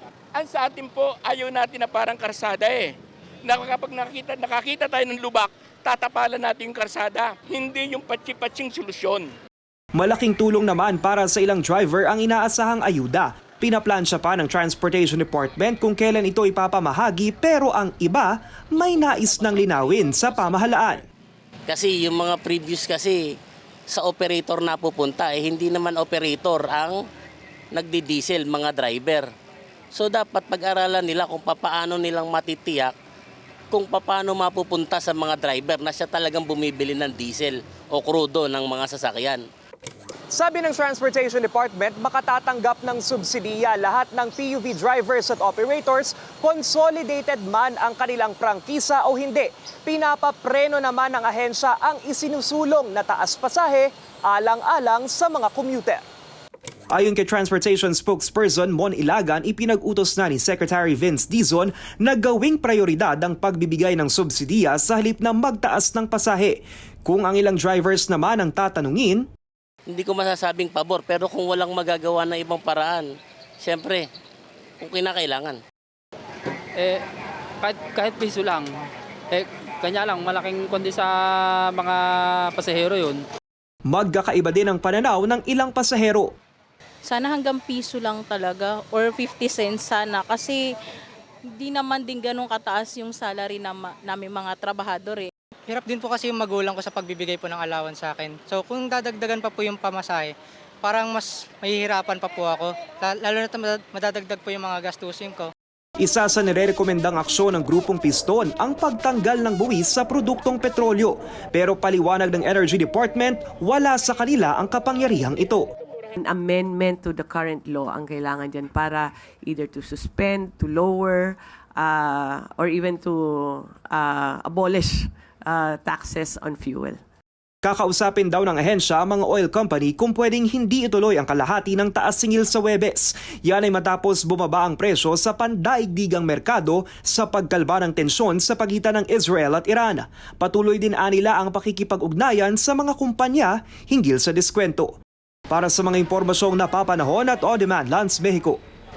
Ang sa atin po, ayaw natin na parang karsada eh. Na kapag nakakita, nakakita tayo ng lubak, tatapalan natin yung karsada. Hindi yung patsi-patsing solusyon. Malaking tulong naman para sa ilang driver ang inaasahang ayuda. Pinaplansya pa ng Transportation Department kung kailan ito ipapamahagi pero ang iba may nais ng linawin sa pamahalaan. Kasi yung mga previous kasi sa operator na pupunta, eh, hindi naman operator ang nagdi-diesel, mga driver. So dapat pag-aralan nila kung papaano nilang matitiyak kung papaano mapupunta sa mga driver na siya talagang bumibili ng diesel o krudo ng mga sasakyan. Sabi ng Transportation Department, makatatanggap ng subsidiya lahat ng PUV drivers at operators, consolidated man ang kanilang prangkisa o hindi. Pinapapreno naman ng ahensya ang isinusulong na taas pasahe alang-alang sa mga commuter. Ayon kay Transportation spokesperson Mon Ilagan, ipinag-utos na ni Secretary Vince Dizon na gawing prioridad ang pagbibigay ng subsidiya sa halip na magtaas ng pasahe. Kung ang ilang drivers naman ang tatanungin, Hindi ko masasabing pabor pero kung walang magagawa na ibang paraan, siyempre, kung kinakailangan. eh kahit, kahit piso lang, eh kanya lang, malaking kundi sa mga pasahero yun. magkakaiba din ang pananaw ng ilang pasahero. Sana hanggang piso lang talaga or 50 cents sana kasi di naman din ganun kataas yung salary na ma- namin mga trabahador eh. Hirap din po kasi yung magulang ko sa pagbibigay po ng allowance sa akin. So kung dadagdagan pa po yung pamasahe, parang mas mahihirapan pa po ako. La- Lalo na madadagdag po yung mga gastusin ko. Isa sa nirerekomendang aksyon ng grupong Piston ang pagtanggal ng buwis sa produktong petrolyo. Pero paliwanag ng Energy Department, wala sa kanila ang kapangyarihang ito. An amendment to the current law ang kailangan dyan para either to suspend, to lower, uh, or even to uh, abolish uh, taxes on fuel. Kakausapin daw ng ahensya ang mga oil company kung pwedeng hindi ituloy ang kalahati ng taas singil sa Webes. Yan ay matapos bumaba ang presyo sa pandaigdigang merkado sa pagkalba ng tensyon sa pagitan ng Israel at Iran. Patuloy din anila ang pakikipag-ugnayan sa mga kumpanya hinggil sa diskwento. Para sa mga impormasyong napapanahon at on-demand Lance Mexico,